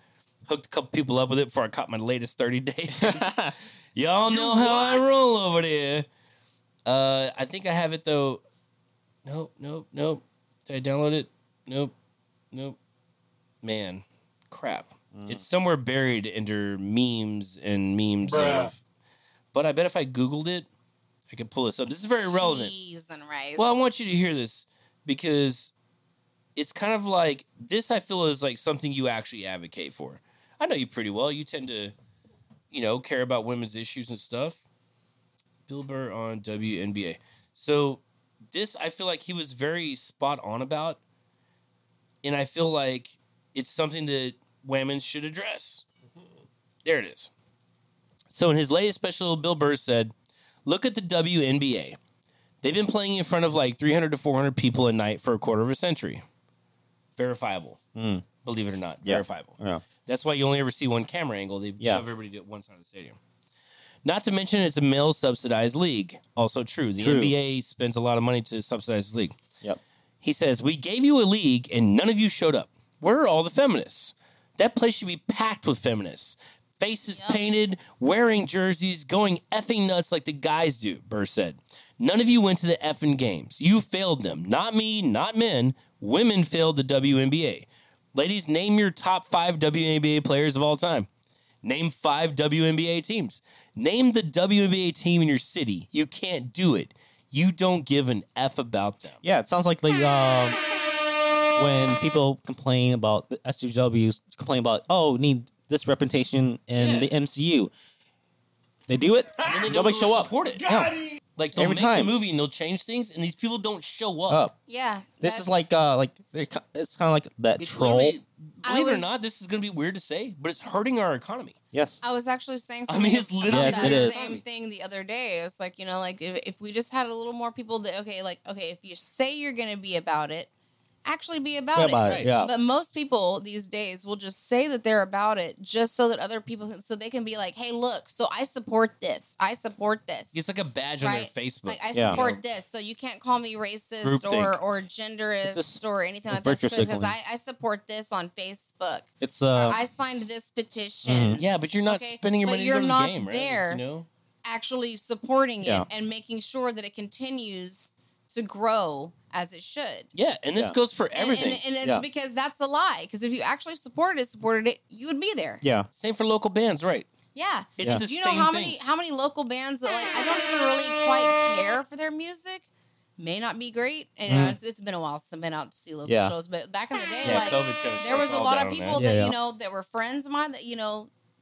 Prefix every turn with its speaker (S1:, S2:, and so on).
S1: hooked a couple people up with it before I caught my latest 30 days. Y'all know how I roll over there. Uh, I think I have it though. Nope, nope, nope. Did I download it? Nope, nope. Man, crap. It's somewhere buried under memes and memes. Of, but I bet if I Googled it, I could pull this up. This is very relevant.
S2: Cheese and rice.
S1: Well, I want you to hear this because it's kind of like this. I feel is like something you actually advocate for. I know you pretty well. You tend to, you know, care about women's issues and stuff. Bill Burr on WNBA. So this, I feel like he was very spot on about, and I feel like it's something that women should address.
S3: Mm-hmm.
S1: There it is. So in his latest special, Bill Burr said, "Look at the WNBA." They've been playing in front of like 300 to 400 people a night for a quarter of a century. Verifiable. Believe it or not,
S3: Hmm. Yeah.
S1: verifiable.
S3: Yeah.
S1: That's why you only ever see one camera angle. They
S3: Yeah.
S1: shove everybody to one side of the stadium. Not to mention it's a male subsidized league. Also true. The
S3: True.
S1: NBA spends a lot of money to subsidize the league.
S3: Yep.
S1: He says, We gave you a league and none of you showed up. Where are all the feminists? That place should be packed with feminists. Faces painted, wearing jerseys, going effing nuts like the guys do, Burr said. None of you went to the effing games. You failed them. Not me, not men. Women failed the WNBA. Ladies, name your top five WNBA players of all time. Name five WNBA teams. Name the WNBA team in your city. You can't do it. You don't give an F about them.
S3: Yeah, it sounds like the um, when people complain about the SJWs complain about oh need this representation in
S1: Yeah.
S3: the MCU. They do it.
S1: and then
S3: Nobody show up.
S1: Support it.
S3: Yeah.
S1: Like they'll
S3: Every
S1: make
S3: time.
S1: the movie and they'll change things, and these people don't show up.
S3: Up.
S2: yeah.
S3: Oh, This
S2: that's-
S3: is like uh like they're ki- it's kind of like that
S1: It's
S3: troll.
S1: literally-
S2: I
S1: Believe it or
S2: was-
S1: not, this is going to be weird to say, but it's hurting our economy.
S3: yes.
S2: I was actually saying
S1: I
S2: something
S1: mean, it's
S2: about
S1: literally
S3: Yes,
S2: that
S3: it is.
S2: same thing the other day. It's like, you know, like if, if we just had a little more people that, okay, like, okay, if you say you're going to be about it, actually be about
S3: Yeah,
S2: it.
S3: about it,
S1: Right.
S3: Yeah.
S2: But most people these days will just say that they're about it just so that other people, can, so they can be like, hey, look, so I support this. I support this.
S1: It's like a badge on
S2: Right.
S1: their Facebook.
S2: Like I
S3: Yeah.
S2: support this, so you can't call me racist
S1: Groupthink.
S2: or or genderist
S3: It's just
S2: or anything like that
S3: virtue
S2: because
S3: signaling.
S2: I, I support this on Facebook.
S3: It's uh mm-hmm.
S2: I signed this petition,
S1: yeah, but you're not
S2: Okay,
S1: spending your
S2: but
S1: money to
S2: you're
S1: go to the
S2: not
S1: game, right?
S2: there.
S1: You know,
S2: actually supporting
S3: Yeah.
S2: it and making sure that it continues to grow as it should.
S1: yeah, and this
S3: Yeah.
S1: goes for
S2: And-
S1: everything.
S2: and, and it's
S3: Yeah.
S2: because that's a lie. Because if you actually supported it, supported it, you would be there.
S3: yeah.
S1: Same for local bands, right?
S2: Yeah.
S1: It's
S3: Yeah.
S1: the
S2: you know
S1: same
S2: how
S1: thing.
S2: many how many local bands that like I don't even really quite care for their music may not be great. And you know,
S3: Mm.
S2: it's, it's been a while since I've been out to see local
S3: Yeah.
S2: shows, but back in the day,
S1: yeah,
S2: like
S1: COVID kind of
S2: there was a lot of people
S3: Yeah,
S2: that
S3: yeah. Mm-hmm.
S2: you know that were friends of mine that you know